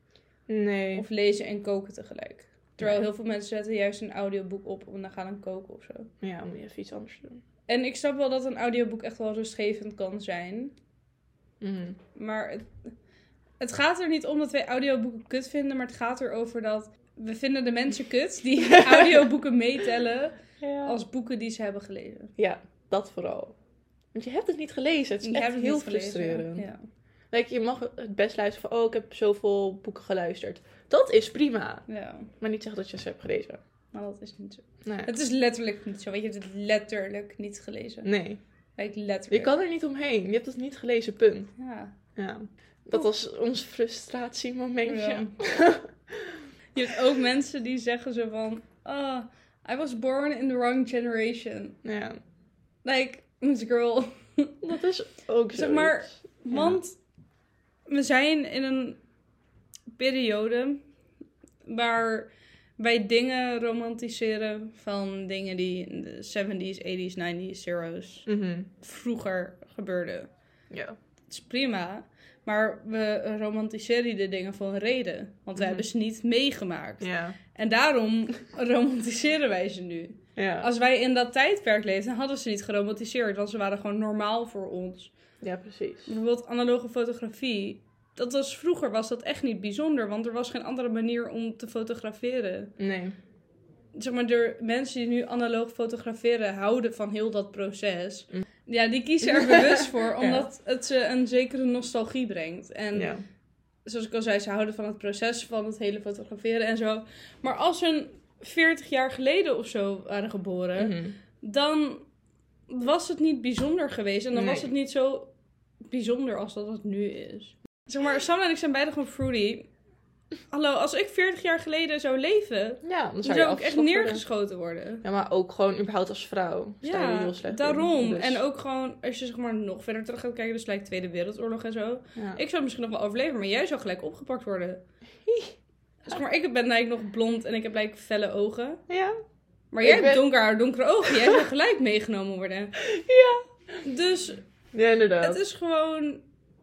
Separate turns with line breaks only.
Nee.
Of lezen en koken tegelijk. Terwijl
Ja.
heel veel mensen zetten juist een audioboek op en dan gaan dan koken of zo.
Ja, moet je even iets anders doen.
En ik snap wel dat een audioboek echt wel rustgevend kan zijn.
Mm.
Maar het, het gaat er niet om dat wij audioboeken kut vinden, maar het gaat erover dat we vinden de mensen kut die audioboeken meetellen
Ja.
als boeken die ze hebben gelezen.
ja, dat vooral. Want je hebt het niet gelezen. Het is
Die
echt
hebben het
heel
niet gelezen.
frustrerend.
Ja.
Kijk, je mag het best luisteren van, oh, ik heb zoveel boeken geluisterd. Dat is prima.
ja,
Maar niet zeggen dat je ze hebt gelezen.
maar dat is niet zo.
Nee.
Het is letterlijk niet zo, want je hebt het letterlijk niet gelezen.
Nee.
Like,
Je
letterlijk.
kan er niet omheen. Je hebt het niet gelezen, punt.
Ja.
Ja. Dat was ons frustratiemomentje.
Ja. Je hebt ook mensen die zeggen zo van, ah, I was born in the wrong generation.
Ja.
Like, this girl...
Dat is ook zo.
Zeg maar, Want we zijn in een periode waar wij dingen romantiseren van dingen die in de 70s, 80s, 90s, zeros vroeger gebeurden.
Ja.
Het is prima, maar we romantiseren de dingen voor een reden, want
Mhm.
we hebben ze niet meegemaakt.
Ja.
En daarom romantiseren wij ze nu.
Ja.
Als wij in dat tijdperk leefden, hadden ze niet geromantiseerd, want ze waren gewoon normaal voor ons
ja, precies.
bijvoorbeeld analoge fotografie. Dat was vroeger was dat echt niet bijzonder, want er was geen andere manier om te fotograferen.
Nee.
Zeg maar, de mensen die nu analoog fotograferen houden van heel dat proces.
Mm.
Ja, die kiezen er bewust voor, omdat het ze een zekere nostalgie brengt. En
Ja.
zoals ik al zei, ze houden van het proces van het hele fotograferen en zo. Maar als ze een 40 jaar geleden of zo waren geboren,
Mhm.
dan was het niet bijzonder geweest. En dan
Nee.
was het niet zo bijzonder als dat het nu is. Zeg maar, Sam en ik zijn beide gewoon fruity. Hallo, als ik 40 jaar geleden zou leven,
Ja, dan zou
dan zou
je
ik echt
afgeslacht worden.
neergeschoten worden.
Ja, maar ook gewoon überhaupt als vrouw. Sta je heel
Ja,
slecht
daarom.
in. Dus,
En ook gewoon, als je zeg maar nog verder terug gaat kijken, dus gelijk Tweede Wereldoorlog en zo.
ja.
Ik zou misschien nog wel overleven, maar jij zou gelijk opgepakt worden. Zeg maar, ik ben eigenlijk nog blond en ik heb gelijk felle ogen.
ja.
Maar
Ik
jij hebt
ben-
donker haar, donkere ogen. Jij zou gelijk meegenomen worden.
Ja.
Dus
Ja, inderdaad.
het is gewoon...